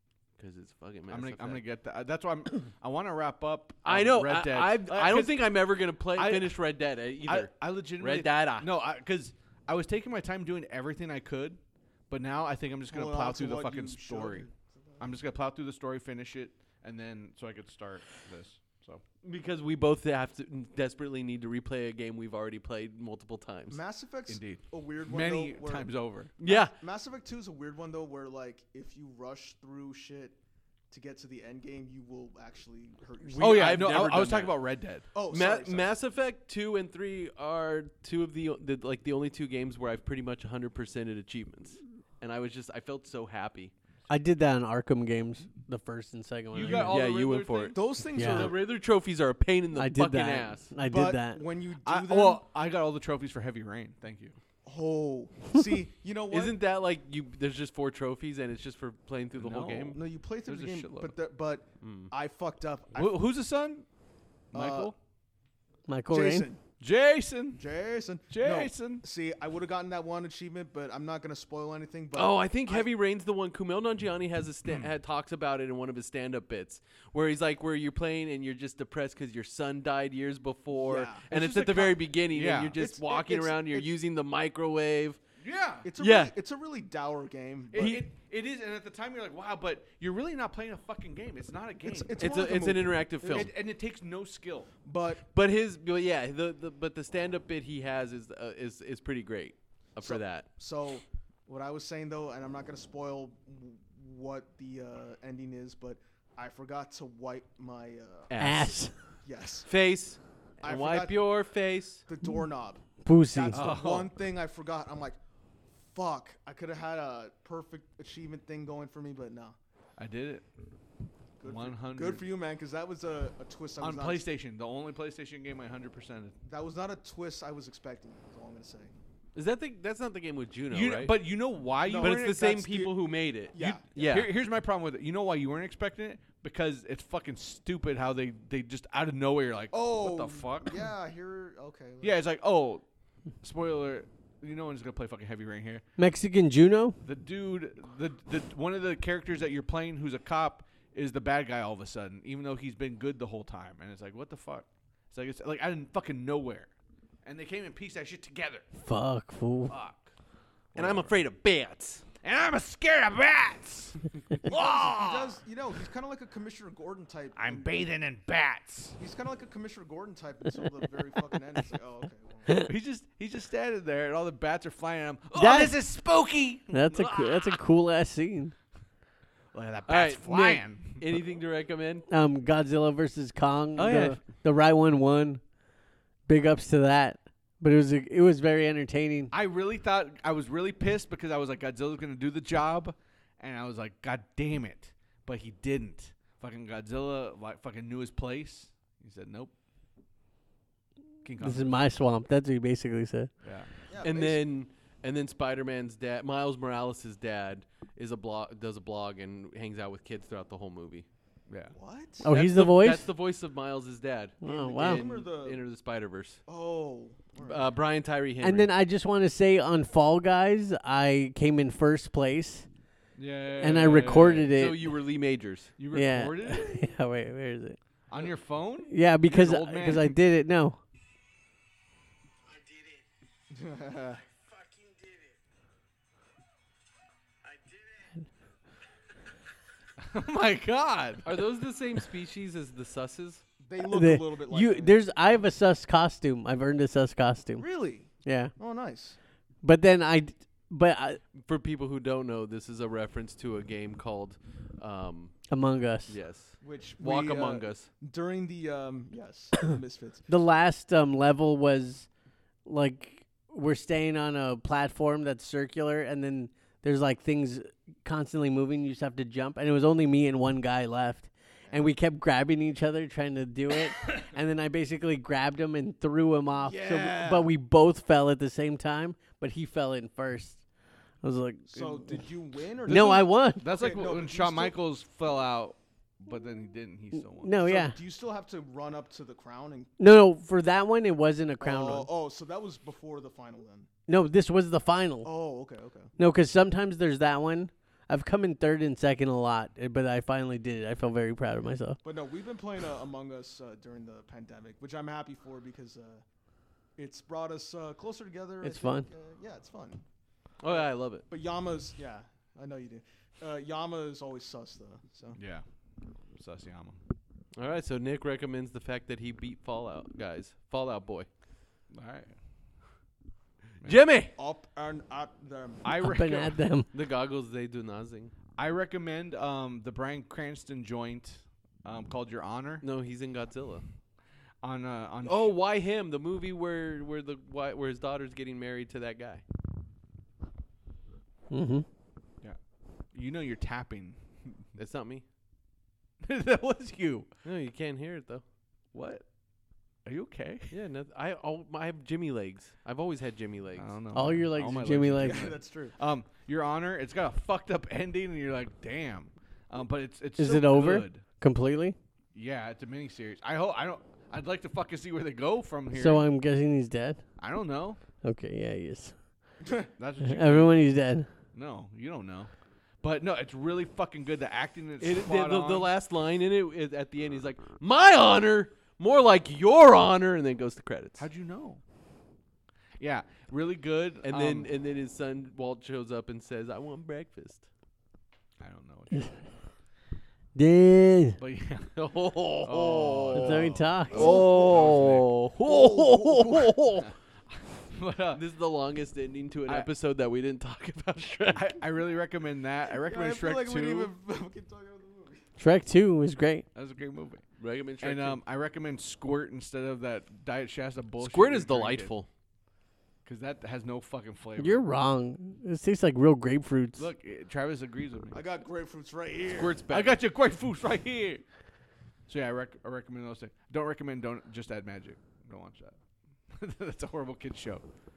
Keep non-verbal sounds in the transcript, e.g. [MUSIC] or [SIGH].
because it's fucking. Mass I'm gonna Effect. I'm gonna get that. That's why I'm. I want to wrap up. I um, know. Red I, Dead. I, Uh, I don't 'cause think I'm ever gonna play I- finish Red Dead uh, I, either. I legitimately Red Dead. No, because I, was taking my time doing everything I could, but now I think I'm just gonna Well, plow onto through the what fucking you showed story. it. I'm just gonna plow through the story, finish it, and then so I could start this. So because we both have to desperately need to replay a game we've already played multiple times. Mass Effect's Indeed. a weird one. many though, where- times over. yeah, Mass Effect 2 is a weird one though, where like if you rush through shit to get to the end game, you will actually hurt yourself. oh yeah, I've no, I, never I was done talking that. about Red Dead. oh, Ma- sorry, sorry. Mass Effect two and three are two of the, the like the only two games where I've pretty much 100 percented achievements, and I was just I felt so happy. I did that on Arkham games, the first and second one. You I got made. all yeah, the you went Riddler for things? it. Those things Yeah. The are. Riddler trophies are a pain in the I fucking did that. ass. I did But that. when you do I, them, well, I got all the trophies for Heavy Rain. Thank you. oh, see, you know what? Isn't that like you? There's just four trophies, and it's just for playing through the whole No. game. no, you play through the There's a game, shitload. Hmm. but the, but I fucked up. I, Wh- who's the son? Michael. Michael Rain. Jason, Jason. Jason, No, Jason. see, I would have gotten that one achievement, but I'm not gonna spoil anything. But Oh, I think Heavy Rain's the one. Kumail Nanjiani has a Hmm. sta- had talks about it in one of his stand-up bits, where he's like, where you're playing and you're just depressed because your son died years before, Yeah. and It's it's just at the a very co- beginning, Yeah. and you're just It's- it- walking it's- around, you're it's- using the microwave. Yeah. it's a yeah. really, it's a really dour game. It, but it, it is, and at the time you're like, wow, but you're really not playing a fucking game. It's not a game. It's more a, like a it's an movie. interactive film. and, and it takes no skill. But but his, but yeah, the, the but the stand-up bit he has is uh, is is pretty great uh, for that. So, what I was saying though, and I'm not gonna spoil w- what the uh, ending is, but I forgot to wipe my uh, Ass. yes. face, I and forgot wipe your face. the doorknob. Boosie. That's Oh. the one thing I forgot. I'm like, fuck. I could have had a perfect achievement thing going for me, but no. I did it. Good One For, hundred good for you, man, because that was a, a twist. I was on not, PlayStation. The only PlayStation game I hundred percent. That was not a twist I was expecting. Is all I'm gonna say. Is that the, that's not the game with Juno, You, right? But you know why you? but weren't it's the same that's the- people who made it. Yeah. Yeah. Here, here's my problem with it. You know why you weren't expecting it? Because it's fucking stupid how they they just out of nowhere you're like, Oh. what the fuck? Yeah. Here. Okay. well, Yeah, it's like, oh, spoiler. You know, one's gonna play fucking heavy rain here. Mexican Juno? The dude, the the one of the characters that you're playing, who's a cop, is the bad guy all of a sudden, even though he's been good the whole time. And it's like, what the fuck? It's like it's like out of fucking nowhere, and they came and pieced that shit together. Fuck, [LAUGHS] fool. Fuck. and I'm afraid of bats. And I'm scared [LAUGHS] of bats. He Whoa! does. You know, he's kind of like a Commissioner Gordon type. I'm bathing in bats. He's kind of like a Commissioner Gordon type until the very fucking end. It's like, oh, okay. Well, He just he's just standing there, and all the bats are flying at him. Oh, That's- this is spooky. That's a coo- that's a cool ass scene. Look at that All right, bat's flying. Nick, anything to recommend? Um, Godzilla versus Kong. Oh, the, yeah. the right one won. Big ups to that. But it was a, it was very entertaining. [LAUGHS] I really thought I was really pissed because I was like Godzilla's gonna do the job, and I was like, God damn it! But he didn't. Fucking Godzilla, like fucking knew his place. He said, Nope. King Kong. This is my swamp. That's what he basically said. yeah. yeah, and basi- then and then Spider-Man's dad, Miles Morales' dad, is a blog does a blog and hangs out with kids throughout the whole movie. Yeah. [LAUGHS] what? Oh, That's he's the, voice. That's the voice of Miles' dad. oh the wow. game or in the- Enter the Spider Verse. Oh. all right. Uh, Brian Tyree Henry. And then I just want to say on Fall Guys, I came in first place [LAUGHS] Yeah. and I recorded it. so you were Lee Majors. You yeah. recorded it yeah. Wait, where is it? on your phone? [LAUGHS] Yeah, because old because man. I did it. No. oh my god. Are those the same species as the susses? they look The- a little bit like you. that. There's. I have a sus costume. I've earned a sus costume. Really? Yeah. Oh, nice. But then I. d- But I, For people who don't know, this is a reference to a game called, um, Among Us. yes, Which Walk we, uh, Among Us. during the um [COUGHS] yes the misfits. The last um, level was like we're staying on a platform that's circular, and then there's like things constantly moving. You just have to jump, and it was only me and one guy left, and we kept grabbing each other trying to [COUGHS] do it, and then I basically grabbed him and threw him off. So, Yeah. but we both fell at the same time, but he fell in first. I was like, So did you win or no, did I you- won. That's Okay, like no, when but you Shawn still- Michaels fell out, but then he didn't. He still won. No, So oh, yeah, Do you still have to run up to the crown and no, no. For that one, it wasn't a crown oh, one. oh, so that was before the final then. No, this was the final. Oh, okay, okay. No, because sometimes there's that one. I've come in third and second a lot, eh, but I finally did it. I feel very proud of myself. But no, we've been playing uh, Among Us uh, during the pandemic, which I'm happy for because uh, it's brought us uh, closer together. I It's think. fun. Uh, yeah, it's fun. Oh yeah, I love it. But Yama's, yeah, I know you do. Uh, Yama is always sus though. So Yeah. Sasayama. All right, so Nick recommends the fact that he beat Fallout guys, Fallout Boy. All right. Jimmy, up and at them. I Up and recommend. at them. the goggles they do nothing. I recommend um, the Brian Cranston joint um, called Your Honor No, he's in Godzilla. on uh, on. Oh, why him? The movie where where the why, where his daughter's getting married to that guy. Mm-hmm. yeah. You know you're tapping. [LAUGHS] That's not me. that was you. No, you can't hear it though. What? Are you okay? Yeah, no, I oh, I have Jimmy legs. I've always had Jimmy legs. I don't know. All your legs All are my Jimmy are legs. [LAUGHS] Yeah, that's true. Um, Your Honor, it's got a fucked up [LAUGHS] ending, and you're like, damn. Um, but it's it's Is so it over? good. Completely. Yeah, it's a miniseries. I hope I don't. I'd like to fucking see where they go from here. So I'm guessing he's dead. I don't know. Okay, yeah, he is. That's what you [LAUGHS] Everyone, he's dead. No, you don't know. But no, it's really fucking good. The acting is It, the, spot the, the on. last line in it, it at the end, he's like, "My honor, more like your honor," and then goes to credits. How'd you know? Yeah, really good. and then um, and then his son Walt shows up and says, "I want breakfast." [LAUGHS] I don't know. What you're talking Dead. about, but yeah, [LAUGHS] That's how he talks. Oh, but, uh, [LAUGHS] this is the longest ending to an Oh. I- episode that we didn't talk [LAUGHS] about Shrek. I, I really recommend that. I Yeah, I recommend feel Shrek like we Two. didn't even [LAUGHS] fucking talk about the movie. Shrek Two was great. That was a great movie. Recommend Shrek And two. um, I recommend Squirt instead of that Diet Shasta bullshit. Squirt is delightful. because that has no fucking flavor. You're wrong. This tastes like real grapefruits. Look, eh, Travis agrees with me. I got grapefruits right here. Squirt's I better. got your great foods right here. So yeah, I, rec- I recommend those things. Don't recommend don't just add magic. Don't watch that. [LAUGHS] That's a horrible kid show.